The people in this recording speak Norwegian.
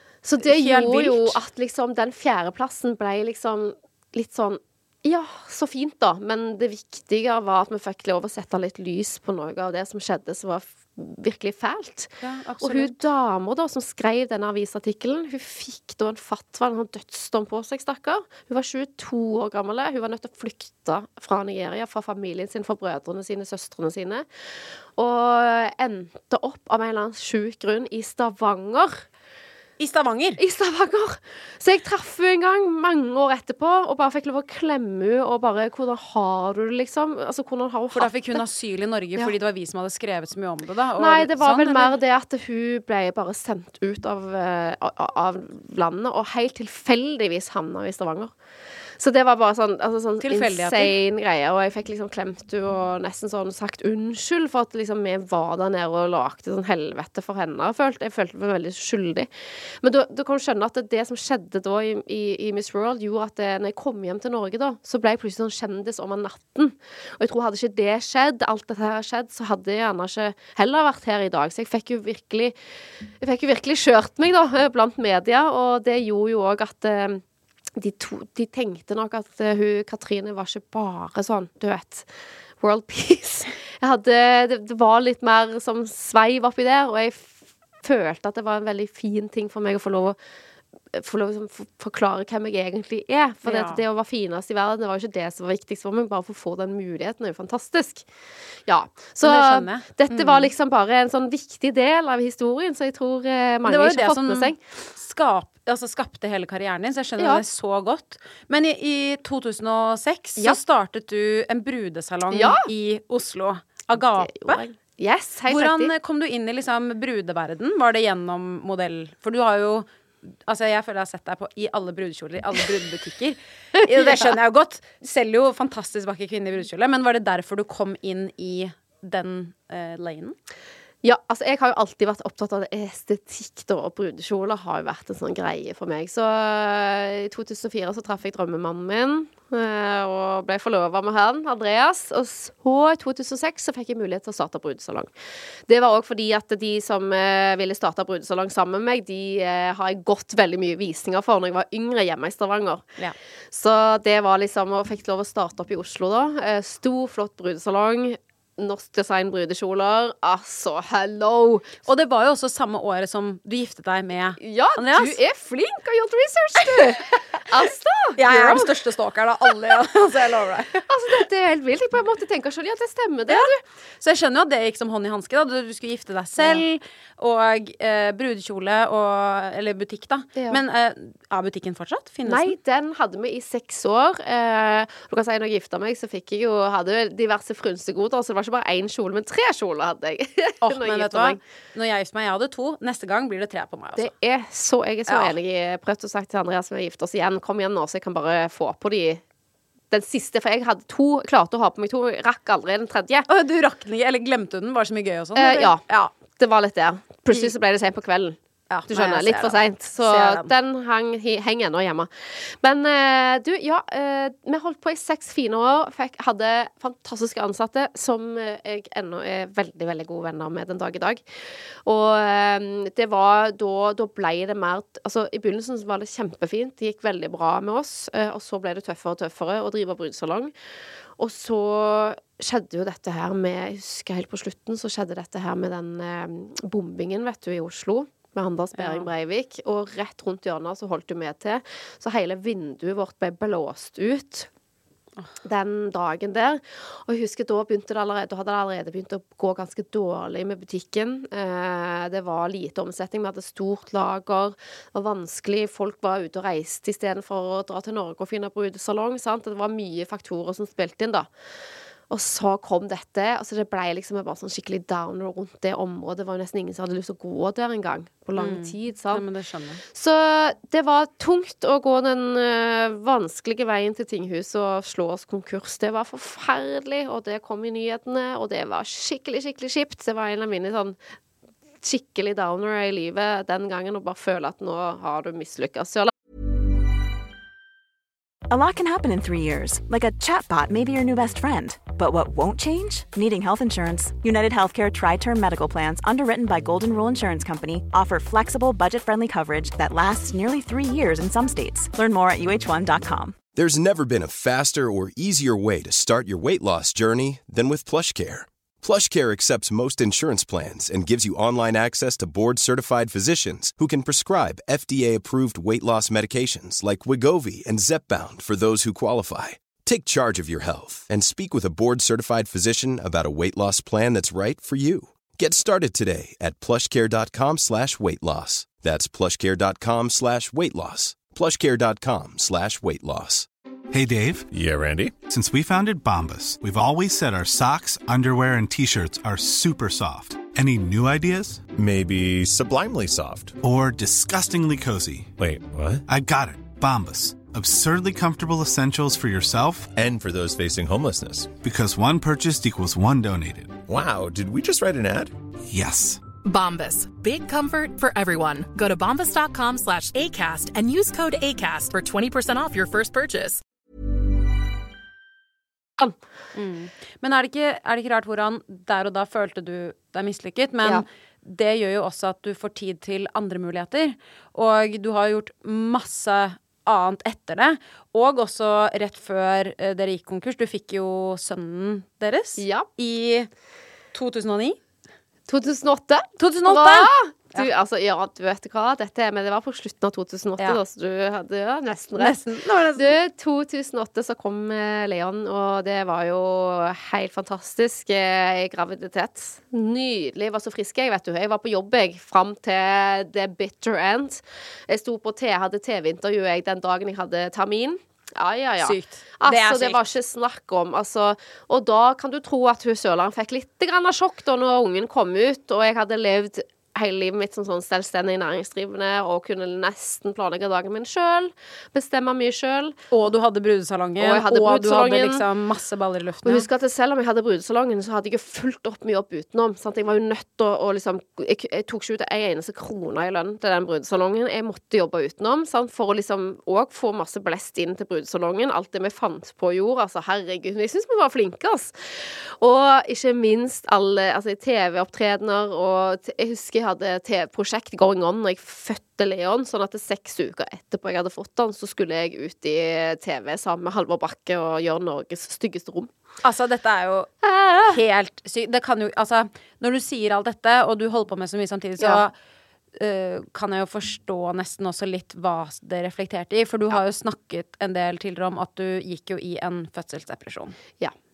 Så det gjorde gjorde jo at liksom den fjerdeplassen ble liksom litt sånn ja, så fint, da. Men det viktige var at vi fikk lov å sette litt lys på noe av det som skjedde som var virkelig fælt. Ja, og hun dama da som skrev denne avisartikkelen, hun fikk da en fatwa, en sånn dødsdom på seg, stakkar. Hun var 22 år gammel. Hun var nødt til å flykte fra Nigeria, fra familien sin, fra brødrene sine, søstrene sine. Og endte opp av en eller annen sjuk grunn i Stavanger. I Stavanger. I Stavanger! Så jeg traff henne en gang mange år etterpå og bare fikk lov å klemme henne og bare 'Hvordan har du det?' liksom. Altså, hvordan har hun For da fikk hun asyl i Norge Ja. fordi det var vi som hadde skrevet så mye om det, da? og Nei, det var sånn, vel eller? mer det at hun ble bare sendt ut av, eh, av, av landet, og helt tilfeldigvis havna i Stavanger. Så det var bare sånn, altså sånn insane greie. Og jeg fikk liksom klemt henne og nesten sånn sagt unnskyld for at liksom vi var der nede og lagde sånn helvete for henne. Jeg følte, jeg følte meg veldig skyldig. Men da, du kan skjønne at det, det som skjedde da i, i, i Miss World, gjorde at det, når jeg kom hjem til Norge, da, så ble jeg plutselig sånn kjendis over natten. Og jeg tror hadde ikke det skjedd, alt dette her skjedd, så hadde jeg gjerne ikke heller vært her i dag. Så jeg fikk jo virkelig Jeg fikk jo virkelig kjørt meg, da, blant media, og det gjorde jo òg at eh, de, to, de tenkte nok at eh, hun Katrine var ikke bare sånn, du vet World peace. Hadde, det, det var litt mer som sveiv oppi der, og jeg følte at det var en veldig fin ting for meg å få lov å få lov å liksom forklare hvem jeg egentlig er. For Ja. det, det å være finest i verden, det var jo ikke det som var viktigst for meg. Bare for å få den muligheten er jo fantastisk. Ja. Så det mm. dette var liksom bare en sånn viktig del av historien, så jeg tror eh, mange ikke har som med seg. skap, altså skapte hele karrieren din, så jeg skjønner Ja. det så godt. Men i, i 2006 Ja. så startet du en brudesalong Ja. i Oslo. Agape. Yes, Hvordan riktig. kom du inn i liksom brudeverden? Var det gjennom modell? For du har jo Altså, jeg føler jeg har sett deg på i alle brudekjoler, i alle brudebutikker. Det skjønner jeg jo godt. Du selger jo fantastisk vakker kvinne i brudekjole, men var det derfor du kom inn i den uh, lanen? Ja, altså jeg har jo alltid vært opptatt av estetikk, da, og brudekjoler har jo vært en sånn greie for meg. Så eh, i 2004 så traff jeg drømmemannen min, eh, og ble forlova med han, Andreas. Og så i 2006 så fikk jeg mulighet til å starte brudesalong. Det var òg fordi at de som eh, ville starte brudesalong sammen med meg, de har jeg gått veldig mye visninger for når jeg var yngre hjemme i Stavanger. Ja. Så det var liksom Og fikk lov å starte opp i Oslo, da. Stor, flott brudesalong. Norsk design brudekjoler. Altså, hello! Og det var jo også samme året som du giftet deg med Ja, Andreas? du er flink og har gjort research, du! altså, Jeg er den største stalkeren av alle, ja. altså, jeg lover deg. altså, dette er helt vilt. Jeg bare måtte tenke sjøl. ja, det stemmer, det. du. Så jeg skjønner jo at det gikk som hånd i hanske. da Du skulle gifte deg selv, og eh, brudekjole og Eller butikk, da. Ja. Men eh, er butikken fortsatt? Finnes Nei, den? den hadde vi i seks år. Eh, du kan si når jeg gifta meg, så fikk jeg jo hadde diverse frynsegoder, så det var ikke bare én kjole, men tre kjoler hadde jeg. Oh, når jeg. Når jeg gifter meg, jeg hadde to. Neste gang blir det tre på meg. Det Altså. er så, jeg er så Ja. enig. Jeg prøvde å sagt til Andreas som vi gifte oss igjen, kom igjen nå, så jeg kan bare få på de den siste, for jeg hadde to, klarte å ha på meg to, rakk aldri den tredje. Oh, du rakk den ikke, eller glemte du den? Var det så mye gøy og sånn? Eh, ja. ja. Det var litt der. Plutselig så ble det sent på kvelden. Ja, Du skjønner, litt for seint. Så den. hang, henger ennå hjemme. Men uh, du, ja. Uh, vi holdt på i seks fine år. Fikk, hadde fantastiske ansatte som eh, jeg ennå er veldig, veldig gode venner med den dag i dag. Og uh, det var da Da ble det mer Altså, i begynnelsen var det kjempefint. Det gikk veldig bra med oss. og så ble det tøffere og tøffere å drive brudesalong. Og så skjedde jo dette her med Jeg husker helt på slutten så skjedde dette her med den bombingen, vet du, i Oslo. Med Anders Behring Breivik. Og rett rundt hjørnet så holdt du med til. Så hele vinduet vårt ble blåst ut. Den dagen der. Og jeg husker da begynte det allerede Da hadde det allerede begynt å gå ganske dårlig med butikken. Eh, det var lite omsetning. Vi hadde stort lager. Det var vanskelig. Folk var ute og reiste istedenfor å dra til Norge og finne brudesalong. Sant? Det var mye faktorer som spilte inn, da. Og så kom dette. Altså det ble liksom bare sånn skikkelig downer rundt det området. Det var jo nesten ingen som hadde lyst til å gå der engang. På lang tid. Nei, sant? men det. Så det var tungt å gå den uh, vanskelige veien til tinghuset og slå oss konkurs. Det var forferdelig, og det kom i nyhetene, og det var skikkelig, skikkelig kjipt. Det var en av mine sånn skikkelig downer i livet den gangen, å bare føle at nå har du mislykkes. A lot can happen in three years, like a chatbot may be your new best friend. But what won't change? Needing health insurance. United Healthcare Tri Term Medical Plans, underwritten by Golden Rule Insurance Company, offer flexible, budget friendly coverage that lasts nearly three years in some states. Learn more at uh1.com. There's never been a faster or easier way to start your weight loss journey than with PlushCare. PlushCare accepts most insurance plans and gives you online access to board-certified physicians who can prescribe FDA-approved weight loss medications like Wigovi and Zepbound for those who qualify. Take charge of your health and speak with a board-certified physician about a weight loss plan that's right for you. Get started today at plushcare.com slash weight loss. That's plushcare.com slash weight loss. plushcare.com slash weight loss. Hey Dave, Yeah, Randy. since we founded Bombus, we've always said our socks, underwear, and t shirts are super soft. Any new ideas? Maybe sublimely soft. Or disgustingly cozy? Wait, what? I got it. Bombus. Absurdly comfortable essentials for yourself And for those facing homelessness. because one purchased equals one donated. Wow, did we just write an ad? Yes. Bombas. Big comfort for everyone. Go to bombas.com slash ACAST and use code ACAST for 20% off your first purchase. Men er det, ikke, er det ikke rart hvordan der og da følte du deg mislykket? Men Ja. det gjør jo også at du får tid til andre muligheter. Og du har gjort masse annet etter det. Og også rett før eh, dere gikk konkurs. Du fikk jo sønnen deres Ja. i 2009. 2008. 2008! Bra! Du, altså, ja, du vet hva, dette Men det var på slutten av 2008, Ja. da, så du hadde ja, nesten rett. Nesten. Nesten. Du, 2008 så kom eh, Leon, og det var jo helt fantastisk eh, graviditet. Nydelig. Jeg var så frisk, jeg, vet du. Jeg var på jobb, jeg, fram til the bitter end. Jeg sto på T, hadde TV-intervju jeg den dagen jeg hadde termin. Ja, ja, ja. Sykt. Det er Altså, det, sykt. var ikke snakk om. Altså, og da kan du tro at hun Sørland fikk litt av sjokk da når ungen kom ut, og jeg hadde levd hele livet mitt som sånn selvstendig næringsdrivende og kunne nesten planlegge dagen min sjøl. Bestemme mye sjøl. Og du hadde brudesalongen, Og hadde du hadde liksom masse baller i luften. Men husk at selv om jeg hadde brudesalongen, så hadde jeg jo fulgt opp mye opp utenom. Sant? Jeg var jo nødt til å, å liksom jeg, jeg tok ikke ut ei eneste krone i lønn til den brudesalongen. Jeg måtte jobbe utenom sant? for å liksom òg få masse blest inn til brudesalongen. Alt det vi fant på jord. Altså, herregud. Jeg syns vi var flinke, ass. Og ikke minst alle altså, TV-opptredener og Jeg husker hadde TV-prosjekt going on når jeg fødte Leon, sånn at seks uker etterpå jeg hadde fått han, så skulle jeg ut i TV sammen med Halvor Bakke og gjøre Norges styggeste rom. Altså, dette er jo helt sykt. Det kan jo Altså, når du sier alt dette, og du holder på med så mye samtidig, så Ja. uh, kan jeg jo forstå nesten også litt hva det reflekterte i. For du har jo snakket en del tidligere om at du gikk jo i en fødselsdepresjon. Ja.